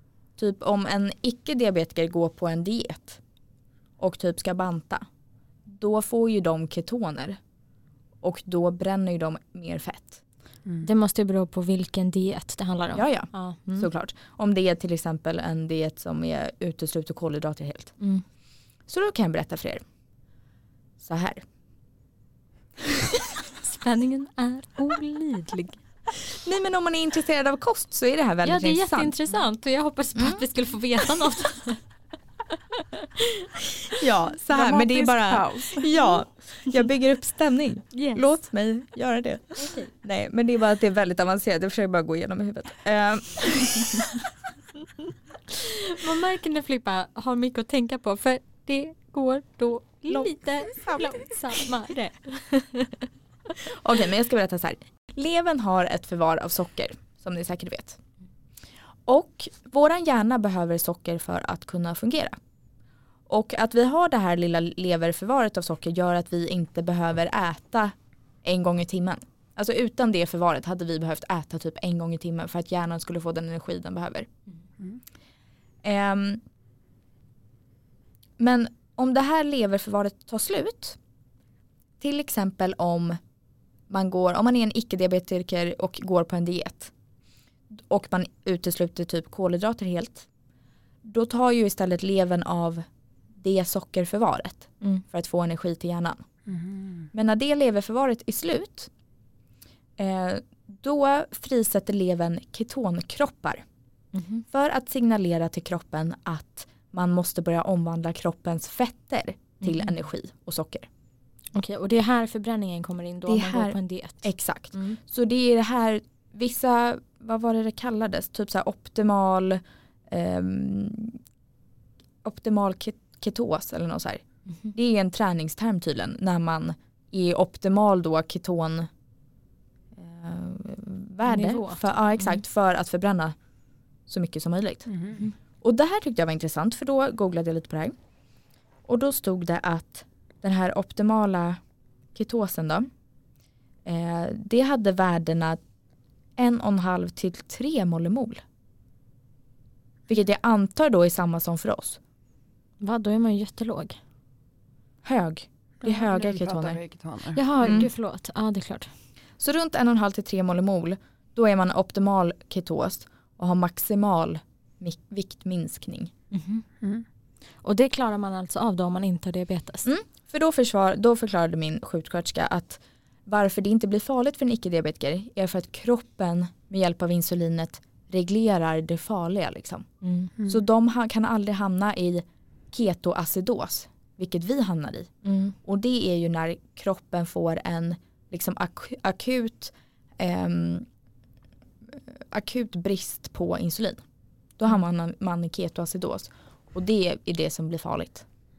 typ om en icke-diabetiker går på en diet och typ ska banta, då får ju de ketoner. Och då bränner ju de mer fett. Mm. Det måste ju bero på vilken diet det handlar om. Ja, ja. Ja, mm. såklart. Om det är till exempel en diet som är utesluter kolhydrater helt. Mm. Så då kan jag berätta för er. Så här. Spänningen är olidlig. Nej men om man är intresserad av kost så är det här väldigt ja, det är intressant. jätteintressant och jag hoppas på att vi skulle få veta något. Ja, så här, men det är bara, Paus. ja, jag bygger upp stämning. Yes. Låt mig göra det. Okej. Nej, men det är bara att det är väldigt avancerat. Jag försöker bara gå igenom i huvudet. Eh, Man märker när Filippa har mycket att tänka på för det går då lite långsammare. Okej, men jag ska berätta så här. Levern har ett förvar av socker, som ni säkert vet. Och våran hjärna behöver socker för att kunna fungera. Och att vi har det här lilla leverförvaret av socker gör att vi inte behöver äta en gång i timmen. Alltså utan det förvaret hade vi behövt äta typ en gång i timmen för att hjärnan skulle få den energi den behöver. Mm. Ehm, men om det här leverförvaret tar slut, till exempel om man, går, om man är en icke-diabetiker och går på en diet och man utesluter typ kolhydrater helt, då tar ju istället levern av det sockerförvaret Mm. för att få energi till hjärnan. Mhm. Men när det leverförvaret är slut, eh, då frisätter levern ketonkroppar Mm-hmm. för att signalera till kroppen att man måste börja omvandla kroppens fetter till Mhm. energi och socker. Okej, och det är här förbränningen kommer in då Det om är man går här- på en diet? Exakt. Mm. Så det är det här, vissa, vad var det det kallades, typ så här optimal, ehm, optimal ke- ketos eller något så här. Mhm. Det är en träningsterm tydligen när man är optimal då keton eh, Nivå, värde för, ja, exakt, Mm. för att förbränna så mycket som möjligt. Mhm. Och det här tyckte jag var intressant för då googlade jag lite på det här. Och då stod det att den här optimala ketosen då, eh, det hade värdena 1,5 till 3 millimol. Vilket jag antar då är samma som för oss. Va, då är man ju jättelåg. Hög. Det är höga Nu pratar ketoner. vi ketoner. Jaha, Mm. gud förlåt. Ja, det är klart. Så runt 1,5 till 3 millimol, då är man optimal ketos och har maximal mik- viktminskning. Mm-hmm. Mm. Och det klarar man alltså av då om man inte har diabetes? Mm. För då, försvar, då förklarade min sjuksköterska att varför det inte blir farligt för en icke-diabetiker är för att kroppen med hjälp av insulinet reglerar det farliga. Liksom. Mm. Mm. Så de ha, kan aldrig hamna i ketoacidos, vilket vi hamnar i. Mm. Och det är ju när kroppen får en liksom ak- akut, ehm, akut brist på insulin. Då hamnar man, man i ketoacidos. Och det är det som blir farligt.